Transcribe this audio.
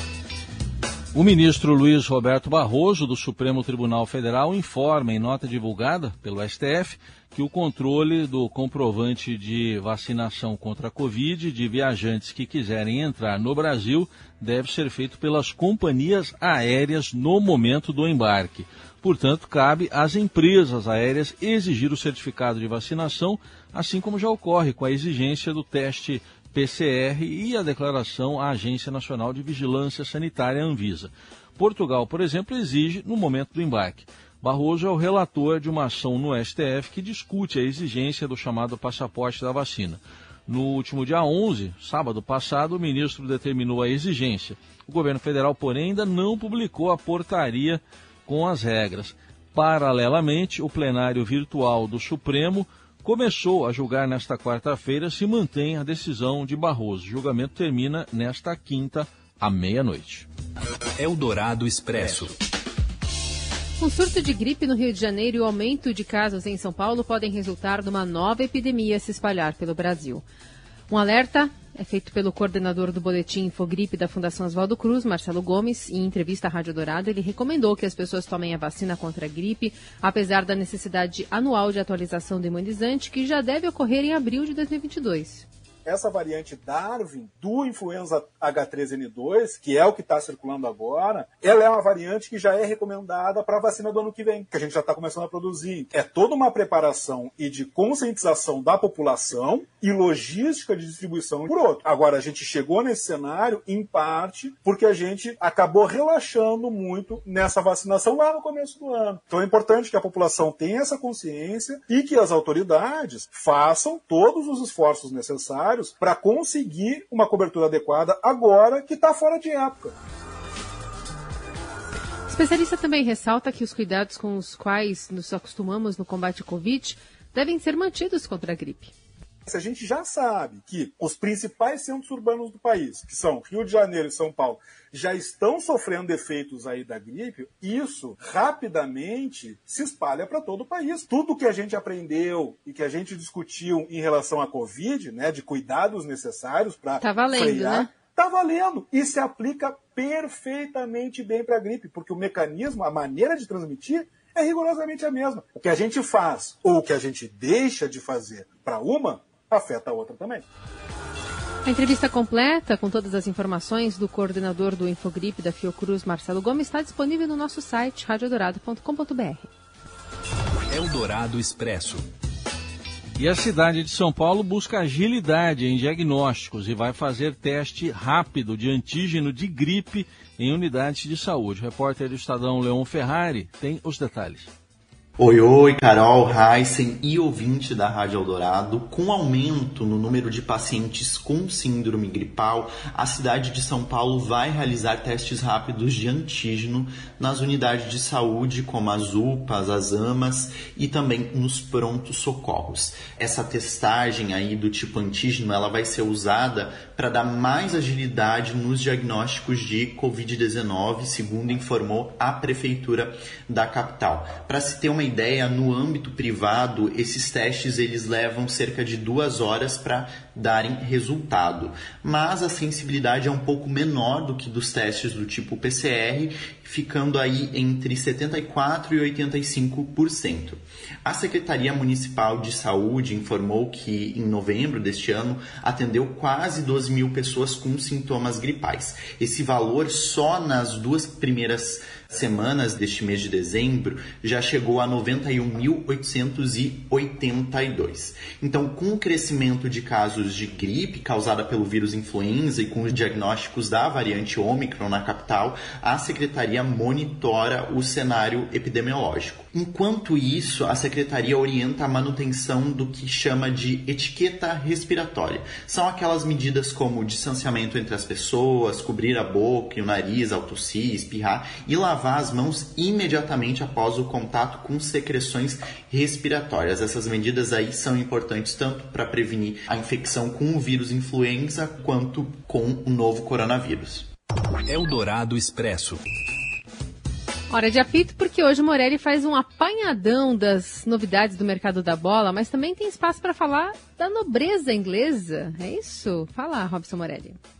O ministro Luiz Roberto Barroso, do Supremo Tribunal Federal, informa em nota divulgada pelo STF que o controle do comprovante de vacinação contra a Covid de viajantes que quiserem entrar no Brasil deve ser feito pelas companhias aéreas no momento do embarque. Portanto, cabe às empresas aéreas exigir o certificado de vacinação, assim como já ocorre com a exigência do teste PCR e a declaração à Agência Nacional de Vigilância Sanitária, Anvisa. Portugal, por exemplo, exige no momento do embarque. Barroso é o relator de uma ação no STF que discute a exigência do chamado passaporte da vacina. No último dia 11, sábado passado, o ministro determinou a exigência. O governo federal, porém, ainda não publicou a portaria com as regras. Paralelamente, o plenário virtual do Supremo começou a julgar nesta quarta-feira se mantém a decisão de Barroso. O julgamento termina nesta quinta, à meia-noite. Eldorado Expresso. Um surto de gripe no Rio de Janeiro e o aumento de casos em São Paulo podem resultar numa nova epidemia se espalhar pelo Brasil. Um alerta é feito pelo coordenador do boletim Infogripe da Fundação Oswaldo Cruz, Marcelo Gomes, em entrevista à Rádio Dourado, ele recomendou que as pessoas tomem a vacina contra a gripe, apesar da necessidade anual de atualização do imunizante, que já deve ocorrer em abril de 2022 essa variante Darwin do influenza H3N2, que é o que está circulando agora, ela é uma variante que já é recomendada para a vacina do ano que vem, que a gente já está começando a produzir. É toda uma preparação e de conscientização da população e logística de distribuição por outro. Agora, a gente chegou nesse cenário, em parte, porque a gente acabou relaxando muito nessa vacinação lá no começo do ano. Então é importante que a população tenha essa consciência e que as autoridades façam todos os esforços necessários para conseguir uma cobertura adequada agora que está fora de época. O especialista também ressalta que os cuidados com os quais nos acostumamos no combate ao Covid devem ser mantidos contra a gripe. Se a gente já sabe que os principais centros urbanos do país, que são Rio de Janeiro e São Paulo, já estão sofrendo efeitos aí da gripe, isso rapidamente se espalha para todo o país. Tudo que a gente aprendeu e que a gente discutiu em relação à Covid, né, de cuidados necessários para tá valendo, frear, né? Tá valendo e se aplica perfeitamente bem para a gripe, porque o mecanismo, a maneira de transmitir é rigorosamente a mesma. O que a gente faz ou o que a gente deixa de fazer para uma afeta a outra também. A entrevista completa, com todas as informações do coordenador do Infogripe da Fiocruz, Marcelo Gomes, está disponível no nosso site radiodorado.com.br. Eldorado Expresso. E a cidade de São Paulo busca agilidade em diagnósticos e vai fazer teste rápido de antígeno de gripe em unidades de saúde. O repórter do Estadão Leon Ferrari tem os detalhes. Oi, oi, Carol, Heisen e ouvinte da Rádio Eldorado. Com aumento no número de pacientes com síndrome gripal, a cidade de São Paulo vai realizar testes rápidos de antígeno nas unidades de saúde, como as UPAs, as AMAs e também nos prontos socorros. Essa testagem aí do tipo antígeno, ela vai ser usada para dar mais agilidade nos diagnósticos de COVID-19, segundo informou a prefeitura da capital. Para se ter uma ideia, no âmbito privado, esses testes eles levam cerca de duas horas para darem resultado. Mas a sensibilidade é um pouco menor do que dos testes do tipo PCR, ficando aí entre 74% e 85%. A Secretaria Municipal de Saúde informou que em novembro deste ano atendeu quase 12 mil pessoas com sintomas gripais. Esse valor só nas duas primeiras semanas deste mês de dezembro já chegou a 91.882. Então, com o crescimento de casos de gripe causada pelo vírus influenza e com os diagnósticos da variante Ômicron na capital, a secretaria monitora o cenário epidemiológico. Enquanto isso, a secretaria orienta a manutenção do que chama de etiqueta respiratória. São aquelas medidas como distanciamento entre as pessoas, cobrir a boca e o nariz ao tossir, espirrar e lavar as mãos imediatamente após o contato com secreções respiratórias. Essas medidas aí são importantes tanto para prevenir a infecção com o vírus influenza quanto com o novo coronavírus. Eldorado Expresso. Hora de apito, porque hoje o Morelli faz um apanhadão das novidades do mercado da bola, mas também tem espaço para falar da nobreza inglesa. É isso? Fala, Robson Morelli.